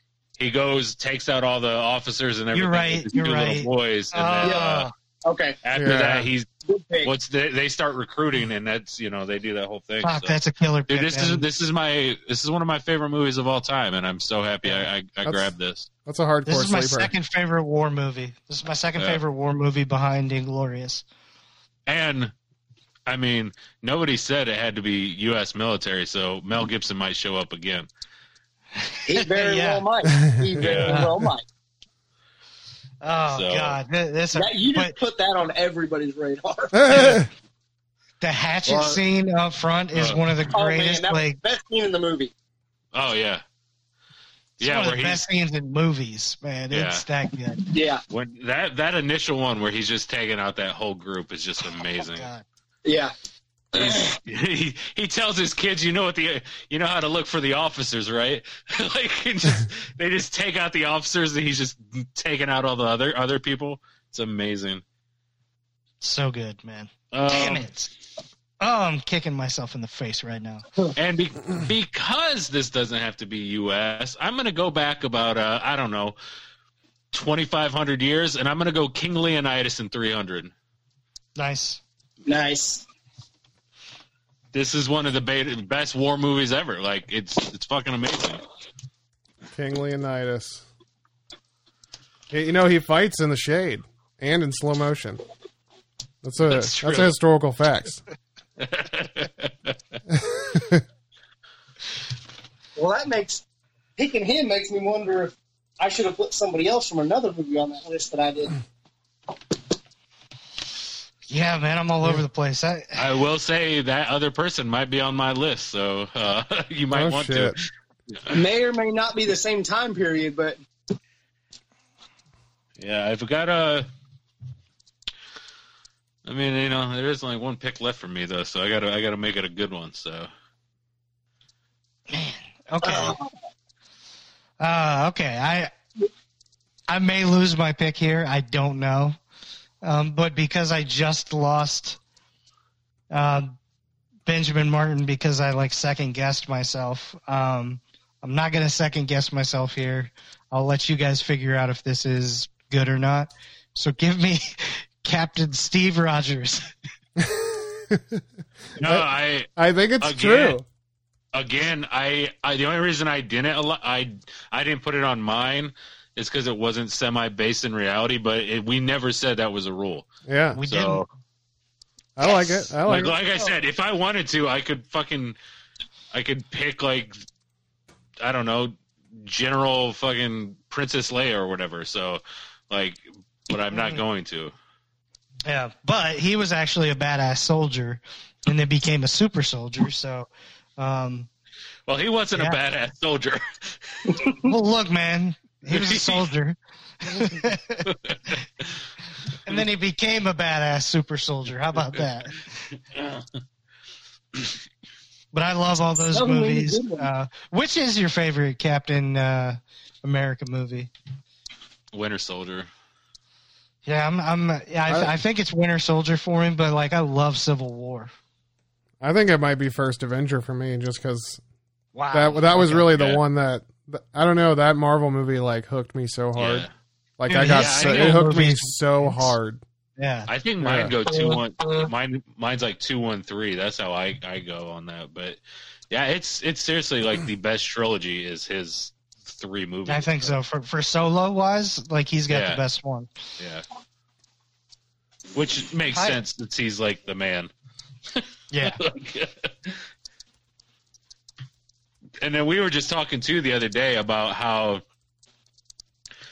he goes takes out all the officers and everything. You're right, with his you're two right. Little boys and then, uh, Ah, Okay. After Yeah. that, he's Good pick. what's they, they start recruiting, and that's you know they do that whole thing. Fuck, so. that's a killer pick. Dude, this is man. this is my this is one of my favorite movies of all time, and I'm so happy I, I, I That's- grabbed this. That's a hardcore This is my sleeper. second favorite war movie. This is my second Yeah. favorite war movie behind Inglorious. And I mean, nobody said it had to be U.S. military, so Mel Gibson might show up again. He very Yeah. well might. He very Yeah. well might. Oh So- god, Th- that's a, That, you just but put that on everybody's radar. the hatchet Or- scene up front is Uh, one of the Oh man, greatest, that was like the best scene in the movie. Oh yeah, it's yeah. one of Where the he's best scenes in movies, man. Yeah. It's that good. Yeah, when that that initial one where he's just taking out that whole group is just amazing. Oh, God. yeah. He's- he he tells his kids, you know what the you know how to look for the officers, right? like and just, they just take out the officers, and he's just taking out all the other other people. It's amazing. So good, man. Um, Damn it. Oh, I'm kicking myself in the face right now. Um, And be- because this doesn't have to be U.S., I'm going to go back about uh, I don't know, 2,500 years, and I'm going to go King Leonidas in 300. Nice. Nice. This is one of the be- best war movies ever. Like it's it's fucking amazing. King Leonidas. Yeah, You know he fights in the shade and in slow motion. That's a That's that's, true. a historical facts. Well, that makes picking him makes me wonder if I should have put somebody else from another movie on that list that I did. Yeah, man, I'm all over the place. I, I will say that other person might be on my list, so uh, you might Oh, want shit. to. May or may not be the same time period, but Yeah, I've got a. I mean, you know, there is only one pick left for me though, so I gotta I gotta make it a good one. So man, okay. Uh, okay, I I may lose my pick here. I don't know, um, but because I just lost uh, Benjamin Martin because I like second guessed myself. Um, I'm not gonna second guess myself here. I'll let you guys figure out if this is good or not. So give me Captain Steve Rogers. no, I I think it's Again. true. again I, I the only reason I didn't al- I I didn't put it on mine is because it wasn't semi based in reality, but it, we never said that was a rule. Yeah, We So- didn't. I like it. Oh, I like, Like, like I said, if I wanted to, I could fucking, I could pick like, I don't know, General fucking Princess Leia or whatever. So, like, but I'm not going to. Yeah, but he was actually a badass soldier, and then became a super soldier. So, um, Well, he wasn't Yeah. a badass soldier. well, look, man, he was a soldier, and then he became a badass super soldier. How about that? But I love all those So many movies. good ones. Uh, which is your favorite Captain uh, America movie? Winter Soldier. Yeah, I'm. I'm I, I- I think it's Winter Soldier for him, but like I love Civil War. I think it might be first Avenger for me, just because Wow, that that was really the Yeah. one that th- I don't know that Marvel movie like hooked me so hard. Yeah. Like Dude, I got yeah, so, I it know hooked me movies- so hard. yeah. I think Yeah. mine go two one. Mine, mine's like two one three. That's how I I go on that. But yeah, it's it's seriously like the best trilogy is his three movies. I think so. For for solo wise, like he's got Yeah. the best one. Yeah. Which makes Hi. sense since he's like the man. Yeah. and then we were just talking too the other day about how